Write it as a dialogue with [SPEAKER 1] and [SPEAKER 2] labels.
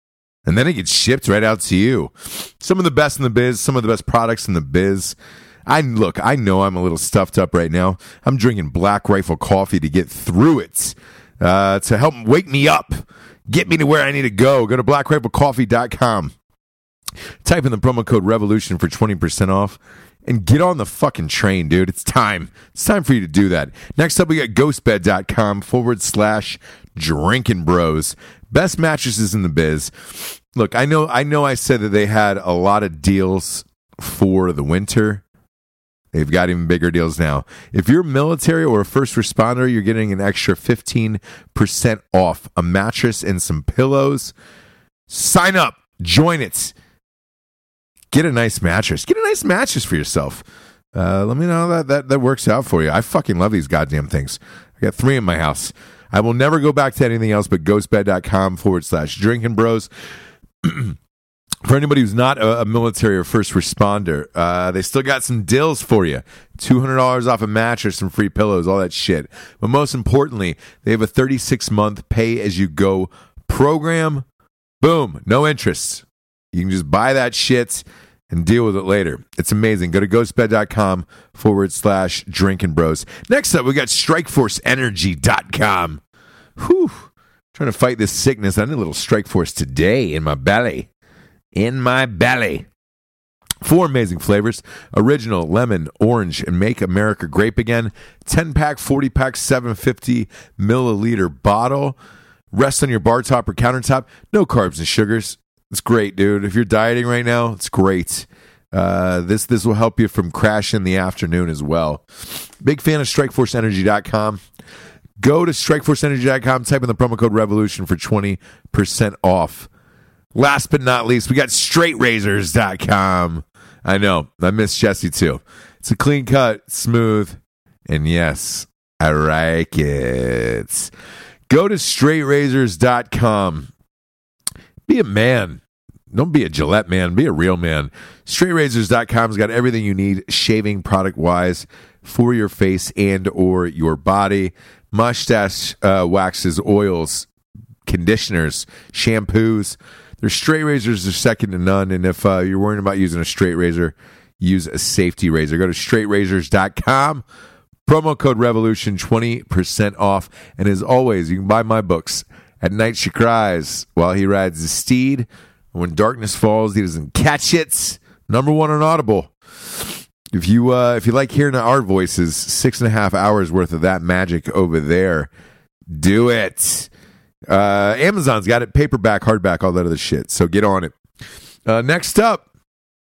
[SPEAKER 1] And then it gets shipped right out to you. Some of the best in the biz, some of the best products in the biz. I look, I know I'm a little stuffed up right now. I'm drinking Black Rifle coffee to get through it, uh, to help wake me up, get me to where I need to go. Go to blackriflecoffee.com, type in the promo code REVOLUTION for 20% off, and get on the fucking train, dude. It's time. It's time for you to do that. Next up, we got ghostbed.com forward slash drinking bros. Best mattresses in the biz. Look, I know, I know I said that they had a lot of deals for the winter. They've got even bigger deals now. If you're military or a first responder, you're getting an extra 15% off a mattress and some pillows. Sign up, join it. Get a nice mattress. Get a nice mattress for yourself. Uh, let me know how that, that that works out for you. I fucking love these goddamn things. I got three in my house. I will never go back to anything else but ghostbed.com forward slash drinking bros for anybody who's not a, a military or first responder, uh, they still got some deals for you. $200 off a mattress, some free pillows, all that shit. But most importantly, they have a 36 month pay as you go program. Boom, no interest. You can just buy that shit and deal with it later. It's amazing. Go to ghostbed.com forward slash drinking bros. Next up, we got strikeforceenergy.com. Whew, trying to fight this sickness. I need a little strike force today in my belly in my belly. Four amazing flavors original, lemon, orange, and make America grape again. 10 pack, 40 pack, 750 milliliter bottle. Rest on your bar top or countertop. No carbs and sugars. It's great, dude. If you're dieting right now, it's great. Uh, this this will help you from crash in the afternoon as well. Big fan of StrikeForceEnergy.com. Go to StrikeForceEnergy.com, type in the promo code REVOLUTION for 20% off. Last but not least, we got straightrazors.com. I know, I miss Jesse too. It's a clean cut, smooth, and yes, I like it. Go to straightrazors.com. Be a man. Don't be a Gillette man, be a real man. Straightrazors.com's got everything you need shaving product wise for your face and or your body. Mustache uh, waxes, oils, conditioners, shampoos. Their straight razors are second to none. And if uh, you're worrying about using a straight razor, use a safety razor. Go to straightrazors.com. Promo code revolution 20% off. And as always, you can buy my books. At night she cries while he rides his steed. And when darkness falls, he doesn't catch it. Number one on Audible. If you uh, if you like hearing our voices, six and a half hours worth of that magic over there. Do it. Uh, Amazon's got it paperback, hardback, all that other shit. So get on it. Uh, next up,